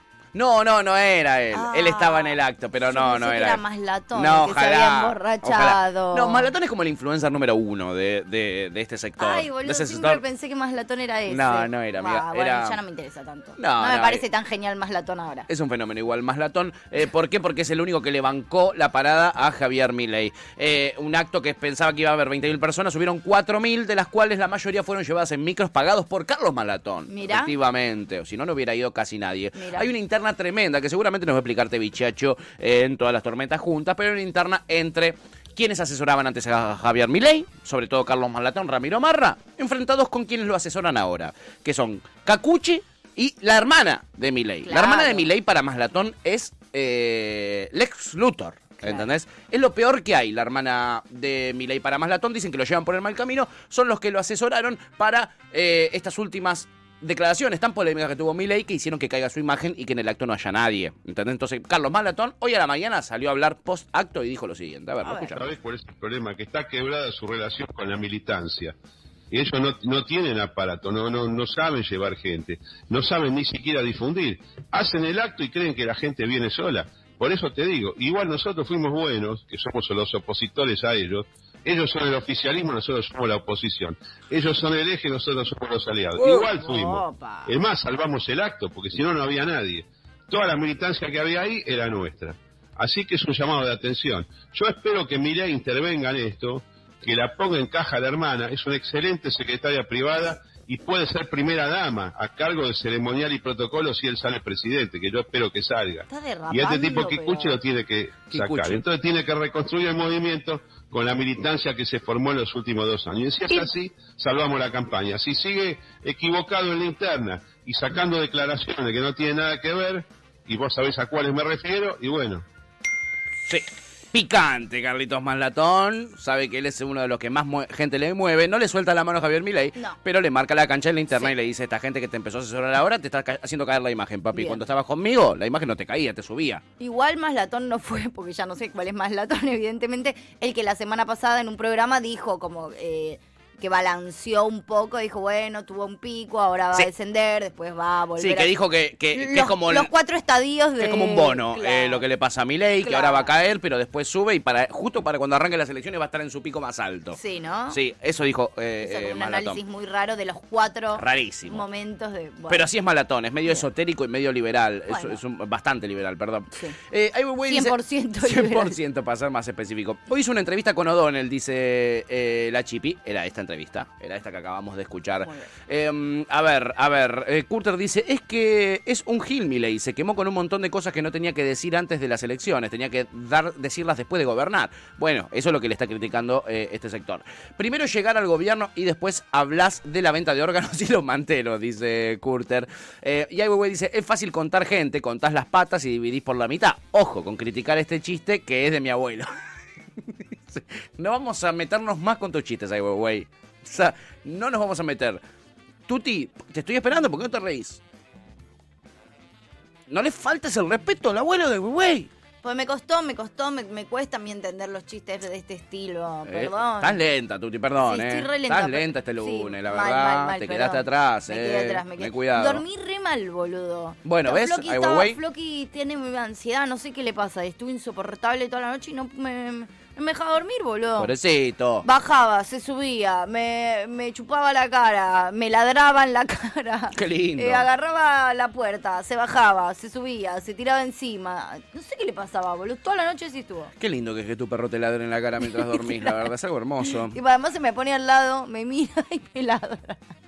No, no, no era él. él estaba en el acto, pero no, no Ah. Pensé que era. era él. más latón, No, que ojalá. se había emborrachado. ojalá. No, Malatón es como el influencer número uno de, de, de este sector. Ay, De boludo, ese siempre sector. pensé que más latón era ese. No, no era, amiga, Ah, bueno, era- ya no me interesa tanto. No, me no, parece eh. tan genial más latón ahora. Es un fenómeno igual, más latón. Eh, ¿Por qué? Porque es el único que le bancó la parada a Javier Milei. Eh, un acto que pensaba que iba a haber 20.000 personas, subieron 4.000, de las cuales la mayoría fueron llevadas en micros pagados por Carlos Malatón. Mirá. Efectivamente, o si no, no hubiera ido casi nadie. Mirá. Hay una interna tremenda que seguramente nos va a explicarte, bichacho, eh, en todas las tormentas juntas, pero una interna entre quienes asesoraban antes a Javier Milei, sobre todo Carlos Malatón, Ramiro Marra, enfrentados con quienes lo asesoran ahora, que son Cacuchi y la hermana de Milei. La hermana de Claro. Milei para Maslatón es eh, Lex Luthor. ¿Entendés? Es lo peor que hay. La hermana de Milei para Maslatón dicen que lo llevan por el mal camino. Son los que lo asesoraron para eh, estas últimas declaraciones tan polémicas que tuvo Milei que hicieron que caiga su imagen y que en el acto no haya nadie. ¿Entendés? Entonces, Carlos Maslatón hoy a la mañana salió a hablar post acto y dijo lo siguiente. A ver, lo Otra escuchamos. vez por ese problema, que está quebrada su relación con la militancia. Y ellos no, no tienen aparato, no, no, no saben llevar gente, no saben ni siquiera difundir. Hacen el acto y creen que la gente viene sola. Por eso te digo, igual nosotros fuimos buenos, que somos los opositores a ellos. Ellos son el oficialismo, nosotros somos la oposición. Ellos son el eje, nosotros somos los aliados. Uy, igual fuimos. opa. Es más, salvamos el acto, porque si no, no había nadie. Toda la militancia que había ahí era nuestra. Así que es un llamado de atención. Yo espero que Milei intervenga en esto, que la ponga en caja la hermana. Es una excelente secretaria privada y puede ser primera dama a cargo de ceremonial y protocolo si él sale presidente, que yo espero que salga. Y a este tipo que escuche lo tiene que sacar. Kikuchi. Entonces tiene que reconstruir el movimiento con la militancia que se formó en los últimos dos años. Y si es así, salvamos la campaña. Si sigue equivocado en la interna y sacando declaraciones que no tienen nada que ver, y vos sabés a cuáles me refiero, y bueno, Sí. Picante, Carlitos Maslatón. Sabe que él es uno de los que más mue- gente le mueve. No le suelta la mano a Javier Milei, No. pero le marca la cancha en la interna y le dice, esta gente que te empezó a asesorar ahora te está ca- haciendo caer la imagen, papi. Bien. Cuando estabas conmigo, la imagen no te caía, te subía. Igual más latón no fue, porque ya no sé cuál es más latón, evidentemente, el que la semana pasada en un programa dijo como eh, que balanceó un poco, dijo, bueno, tuvo un pico, ahora va Sí. a descender, después va a volver. Sí, que a- dijo que, que- que los, es como... el- los cuatro estadios de... que es como un bono eh, lo que le pasa a Milei, que Claro. ahora va a caer, pero después sube y para justo para cuando arranque las elecciones va a estar en su pico más alto. Sí, ¿no? Sí, eso dijo eh, Hizo como eh, un Maslatón. análisis muy raro de los cuatro Rarísimo. momentos de... bueno, Pero así es Malatón, es medio esotérico y medio liberal. Es- Bueno. Es, un- bastante liberal, perdón. sí. Eh, ahí voy, dice- 100% 100% para ser más específico. Hoy hizo una entrevista con O'Donnell, dice eh, la Chipi. Era esta entrevista, era esta que acabamos de escuchar. Eh, a ver, a ver. eh, Curter dice: Es que es un Gil Milei. Se quemó con un montón de cosas que no tenía que decir antes de las elecciones. Tenía que dar, decirlas después de gobernar. Bueno, eso es lo que le está criticando eh, este sector. Primero llegar al gobierno y después hablas de la venta de órganos y los mantelos, dice Curter. Eh, y Aiwewe dice, es fácil contar gente, contás las patas y dividís por la mitad. Ojo con criticar este chiste que es de mi abuelo. Dice, no vamos a meternos más con tus chistes, Aiwewe. O sea, no nos vamos a meter. Tuti, te estoy esperando, ¿por qué no te reís? No le faltes el respeto al abuelo de Aiwewe. Pues me costó, me costó, me, me cuesta a mí entender los chistes de este estilo, Eh, perdón. estás lenta, Tuti, perdón, Sí, eh. estoy re lenta, estás pero- lenta este sí, lunes, la mal, verdad. mal, mal, te perdón. quedaste atrás, Me eh. quedé atrás, me quedé. Ten cuidado. Dormí re mal, boludo. Bueno, No, ¿ves? Floki, Ai estaba- Weiwei. Floki tiene ansiedad, no sé qué le pasa. Estuvo insoportable toda la noche y no me, no me dejaba dormir, boludo. Pobrecito. Bajaba, se subía, me, me chupaba la cara, me ladraba en la cara. Qué lindo. Eh, agarraba la puerta, se bajaba, se subía, se tiraba encima. No sé qué le pasaba, boludo. Toda la noche sí estuvo. Qué lindo que, es que tu perro te ladre en la cara mientras dormís, la verdad, es algo hermoso. Y además se me pone al lado, me mira y me ladra.